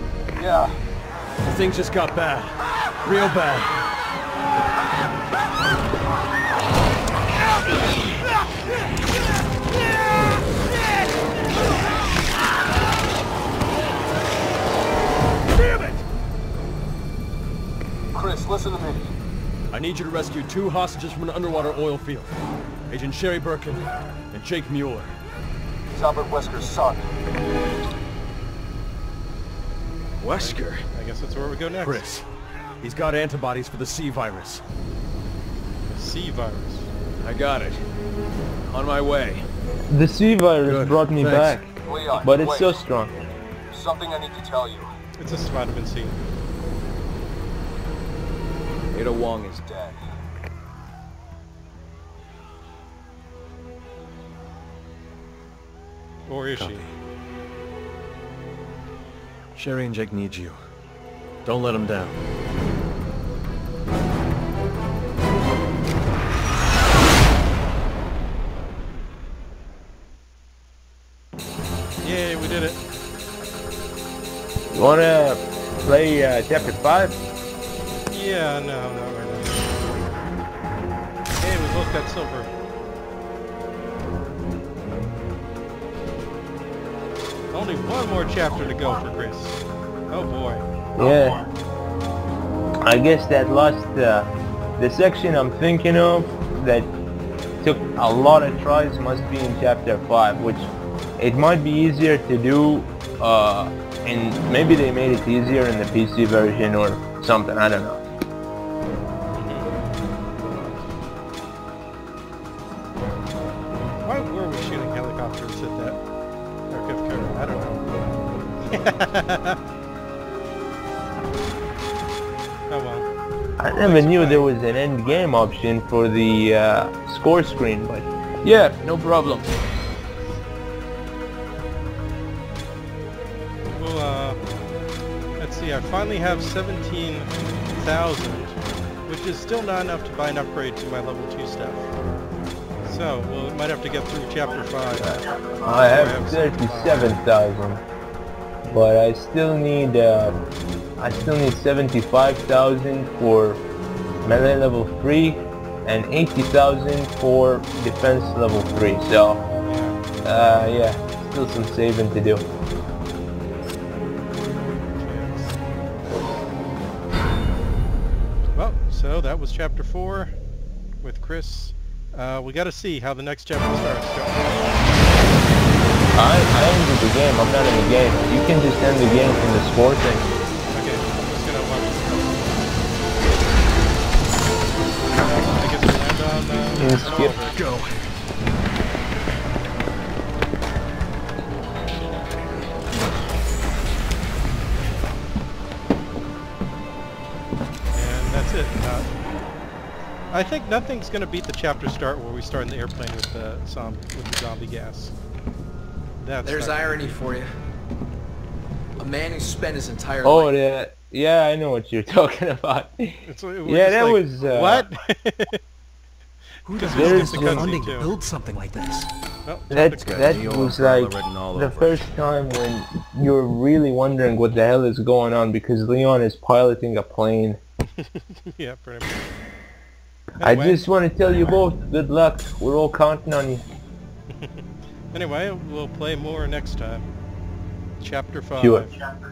Yeah, Things just got bad. Real bad. Damn it! Chris, listen to me. I need you to rescue two hostages from an underwater oil field. Agent Sherry Birkin and Jake Muller. He's Albert Wesker's son. Wesker? I guess that's where we go next. Chris. He's got antibodies for the C virus. The C virus. I got it. On my way. The C virus Good, brought me thanks. back, Leon, but it's wait. so strong. Something I need to tell you. It's a vitamin C. Ada Wong is Dead. Or is she? Sherry and Jake need you. Don't let them down. Yay, we did it. You wanna play uh, chapter 5? Yeah, no, not now. Hey, we both got silver. Only one more chapter to go for Chris. Oh boy. Yeah. I guess that last, uh, the section I'm thinking of that took a lot of tries must be in chapter 5, which it might be easier to do, uh, and maybe they made it easier in the PC version or something, I don't know. Helicopters at that aircraft carrier? I don't know. oh well. I never knew there was an end game option for the uh, score screen, but yeah, no problem. Well, uh, let's see. I finally have 17,000, which is still not enough to buy an upgrade to my level 2 stuff. So, well, we might have to get through chapter 5. I have 37,000, but I still need uh, I still need 75,000 for melee level 3 and 80,000 for defense level 3. So, Yeah. uh, yeah, still some saving to do. Well, so that was chapter 4 with Chris. Uh, we got to see how the next chapter starts. I, I ended the game. I'm not in the game. You can just end the game from the score thing. Okay, I'm just gonna watch Uh, I guess we land on. Uh, You skip. Revolver. Go. And that's it. Uh, I think nothing's gonna beat the chapter start where we start in the airplane with the zombie with the zombie gas. That's There's irony for you. A man who spent his entire Oh, life yeah, yeah, I know what you're talking about. It's, we're Yeah, that like, was, uh, what? Who the Because hell there's has the the- funding to build something like this? Well, That that was like the over first time when you're really wondering what the hell is going on because Leon is piloting a plane. yeah, pretty much. I Anyway. just want to tell you both, good luck. We're all counting on you. Anyway, we'll play more next time. Chapter 5. Sure.